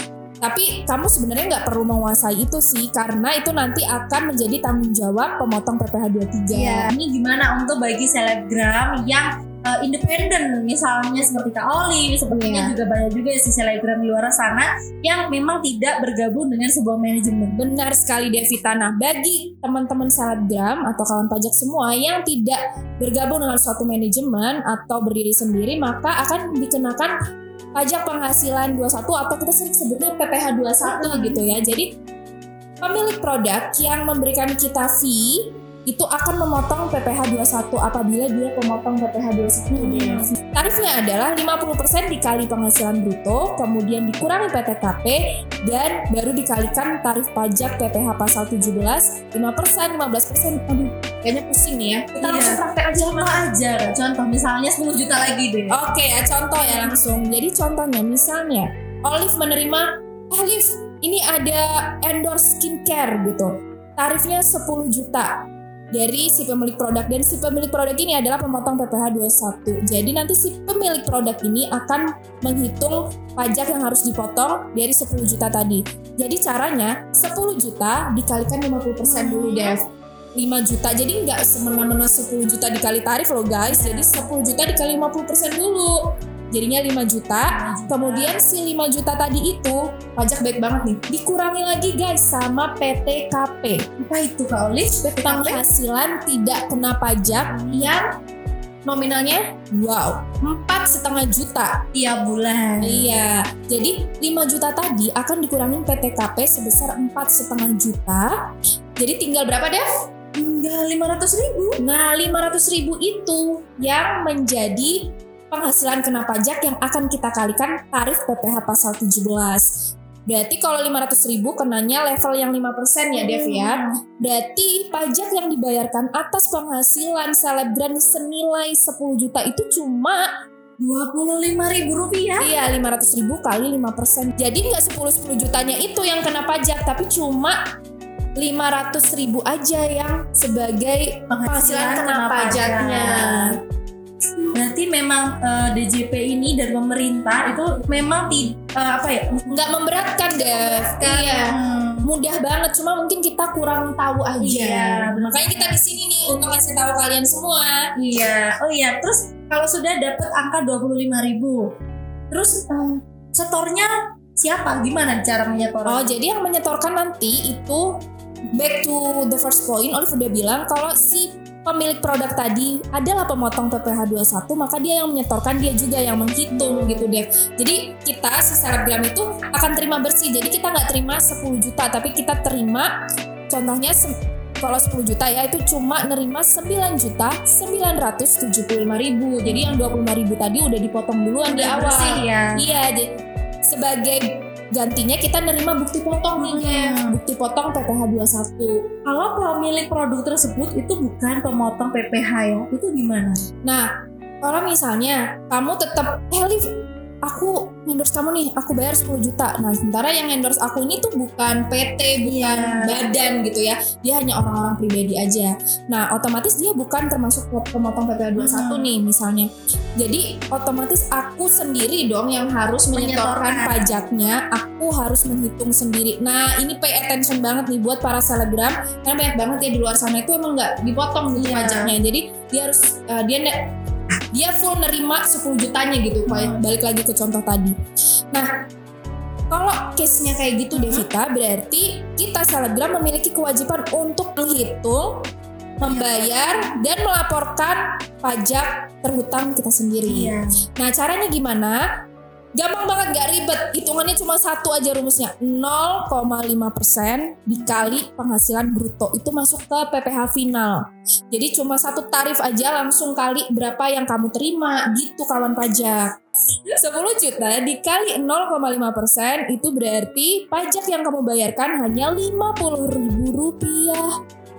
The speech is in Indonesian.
Tapi kamu sebenarnya nggak perlu menguasai itu sih karena itu nanti akan menjadi tanggung jawab pemotong PPH 23. Iya. Ini gimana untuk bagi selebgram yang eh, independen misalnya seperti Kak Oli, sepertinya Iya. juga banyak juga si selebgram di luar sana yang memang tidak bergabung dengan sebuah manajemen. Benar sekali Devita. Nah, bagi teman-teman selebgram atau kawan pajak semua yang tidak bergabung dengan suatu manajemen atau berdiri sendiri, maka akan dikenakan pajak penghasilan 21 atau kita sering sebutnya PPH 21 gitu ya. Jadi pemilik produk yang memberikan kita fee itu akan memotong PPH 21 apabila dia pemotong PPH 21. Tarifnya adalah 50% dikali penghasilan bruto, kemudian dikurangi PTKP, dan baru dikalikan tarif pajak PPH pasal 17, 5%, 15%. Aduh, kayaknya pusing nih ya. Kita Iya. langsung praktek aja Contoh aja, contoh misalnya 10 juta lagi deh. Oke ya, contoh ya langsung. Jadi contohnya misalnya, Olive menerima, Olive ini ada endorse skincare gitu. Tarifnya 10 juta dari si pemilik produk dan si pemilik produk ini adalah pemotong PPH 21. Jadi nanti si pemilik produk ini akan menghitung pajak yang harus dipotong dari 10 juta tadi. Jadi caranya 10 juta dikalikan 50% dulu Dev. 5 juta jadi nggak semena-mena 10 juta dikali tarif loh guys jadi 10 juta dikali 50% dulu jadinya 5 juta kemudian si 5 juta tadi itu pajak baik banget nih dikurangi lagi guys sama PTKP Apa itu Kak Oli? PTKP? penghasilan tidak kena pajak yang nominalnya wow empat setengah juta tiap bulan. Iya, jadi 5 juta tadi akan dikurangin PTKP sebesar empat setengah juta. Jadi tinggal berapa Dev? Tinggal 500 ribu. Nah, 500 ribu itu yang menjadi penghasilan kena pajak yang akan kita kalikan tarif PPH pasal 17. Berarti kalau 500 ribu kenanya level yang 5% ya Dev ya. Berarti pajak yang dibayarkan atas penghasilan selebgram senilai 10 juta itu cuma 25 ribu rupiah. Iya 500 ribu kali 5% Jadi nggak 10-10 jutanya itu yang kena pajak Tapi cuma 500 ribu aja yang sebagai penghasilan kena pajaknya Berarti memang eh, DJP ini dari pemerintah itu memang ti- eh, apa ya? nggak memberatkan Dev Iya Hmm, mudah banget cuma mungkin kita kurang tahu aja Iya, makanya kita di sini nih untuk ngasih tahu kalian semua Iya. Oh iya, terus kalau sudah dapat angka 25 ribu, terus eh, setornya siapa? Gimana cara menyetor? Oh, jadi yang menyetorkan nanti itu back to the first point, Olive udah bilang kalau si pemilik produk tadi adalah pemotong PPh 21 maka dia yang menyetorkan dia juga yang menghitung gitu deh. Jadi kita si selebgram itu akan terima bersih. Jadi kita nggak terima 10 juta tapi kita terima contohnya kalau 10 juta ya itu cuma nerima 9 juta 975 ribu. Jadi yang 25 ribu tadi udah dipotong duluan di awal. bersih ya. iya jadi sebagai gantinya kita nerima bukti potong nih Hmm. bukti potong PPh 21 Kalau pemilik produk tersebut itu bukan pemotong PPh ya, itu gimana? Nah, kalau misalnya kamu tetap, eh Liv, aku endorse kamu nih, aku bayar 10 juta. Nah, sementara yang endorse aku ini tuh bukan PT, bukan Iya. badan gitu ya. Dia hanya orang-orang pribadi aja. Nah, otomatis dia bukan termasuk pemotong PPh 21 Hmm. nih misalnya. Jadi, otomatis aku sendiri dong yang harus menyetorkan Menyetorkan. pajaknya, aku harus menghitung sendiri. Nah, ini pay attention banget nih buat para selebgram karena banyak banget ya di luar sana itu emang nggak dipotong gitu Iya. pajaknya. Jadi, dia harus uh, dia ne- dia full nerima 10 jutanya gitu Hmm. balik lagi ke contoh tadi nah kalau case-nya kayak gitu Hmm. Devita berarti kita selebgram memiliki kewajiban untuk menghitung membayar dan melaporkan pajak terhutang kita sendiri. Iya. Nah caranya gimana? Gampang banget gak ribet, hitungannya cuma satu aja rumusnya. 0,5% dikali penghasilan bruto. Itu masuk ke PPh final. Jadi cuma satu tarif aja langsung kali berapa yang kamu terima. Gitu kawan pajak. 10 juta dikali 0,5% itu berarti pajak yang kamu bayarkan hanya 50 ribu rupiah